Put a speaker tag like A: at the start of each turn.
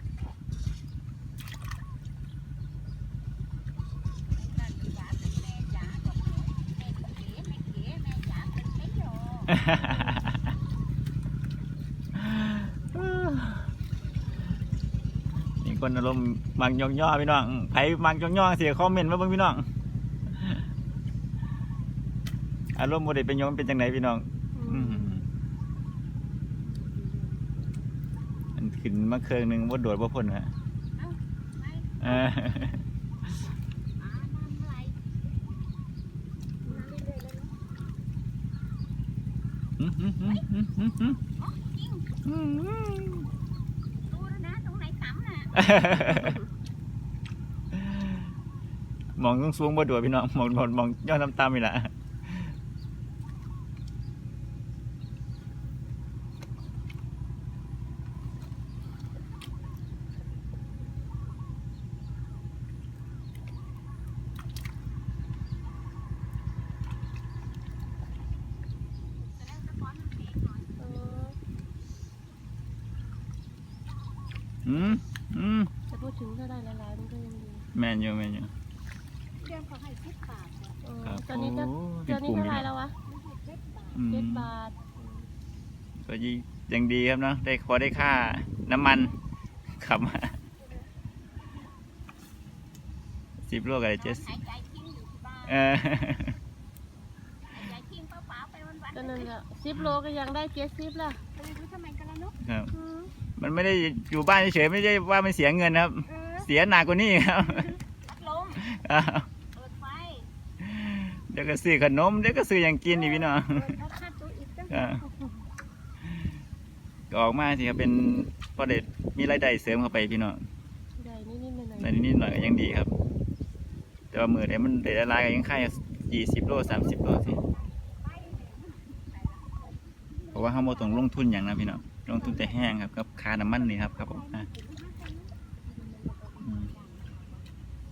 A: นั่นคือว่าเป็นแม่จ๋าบอกแม่เก๋แม่เก๋แม่จ๋าเป็นไอ้โย
B: มีค นอารมณ์มักยองย่อพี่น้องไผมักยองย่อเสียคอมเมนต์มาเบิ่งพี่น้องอารมณ์บ่ได้เป็นยองเป็นจังไหนพี่น้อง
C: อื
B: อื
C: ม
B: มอันขึ้นมาเครื่องหนึงบ่โดดบ่พ้นฮะ
A: ไม่
B: เออ
A: หาน้ำไหล
D: มาเรื่อยๆแล้วเนาะ
B: หึหึหึหึหึหึ
A: อ๋อจริง
B: อืม
A: ดูแล้วนะตรงไหนต่ำน่ะ
B: มองสูงๆบ่ด่วนพี่น้องมองมองมองย่อน้ำตามนี่แหละ
A: ได้สะท้อนมันเองหน่อย
C: เออ
B: อืมอืม
C: จะพูด ถึงถ้าได้ละลายมันก็ยังดี
B: แม่นอยู่แม่นอยู่
D: เรื่องเขาให้สิบบาทเนี่ย
C: เออ
B: ครับ
C: ตอนนี้ก็
B: โอ้
C: เดือนนี้
B: ปุ่ม
C: เท่า
B: อยู่
C: ไหร่
B: นะ
C: แล้ววะ
D: ไม่ให้เจ็ดบาท
B: อืม
C: เจ็ดบาท
B: ก็ยิ่งยังดีครับเนาะได้ขอได้ค่าน้ำมันขับมาสิบโลกับเจ็ด
A: หายใจทิ้งอยู่ที่บ้าน
B: เออ
A: หายใจทิ้งเปล่าๆไปวัน
C: ตอน
A: ๆ
C: นั้นก็สิบโลก็ยังได้เจ็ดสิบละ
D: เขาเลยรู้ทำไมกันล่ะเนาะ
B: ครับ
C: อืม
B: มันไม่ได้อยู่บ้านเฉยๆไม่ใช่ว่ามันเสียเงินนะครับ
D: เออ
B: เสียหนักกว่านี้ครับ
A: พัดลม
B: อ้าว
A: เปิดไฟ
B: เดี๋ยวก็ซื้อขนมเดี๋ยวก็ซื้ออย่างกินอีกพี่น้อง
D: เออเขาคาดตัวอีกตั้ง
B: อ่าก็ออกมาสิครับเป็นพอเด็ดมีรายได้เสริมเข้าไปพี่น้อง
C: ได้นิดๆหน่อย
B: ในนิดๆหน่อยก็ยังดีครับ แต่ว่ามือเดี๋ยวมันเด็ดละลายก็ยังค่ายยี่สิบโลสามสิบโลสิเพราะว่าเขาโมต้องลงทุนอย่างนะพี่น้อง ลงทุนแต่แห้งครับกับคาน้ำมันนี่ครับครับผมอะ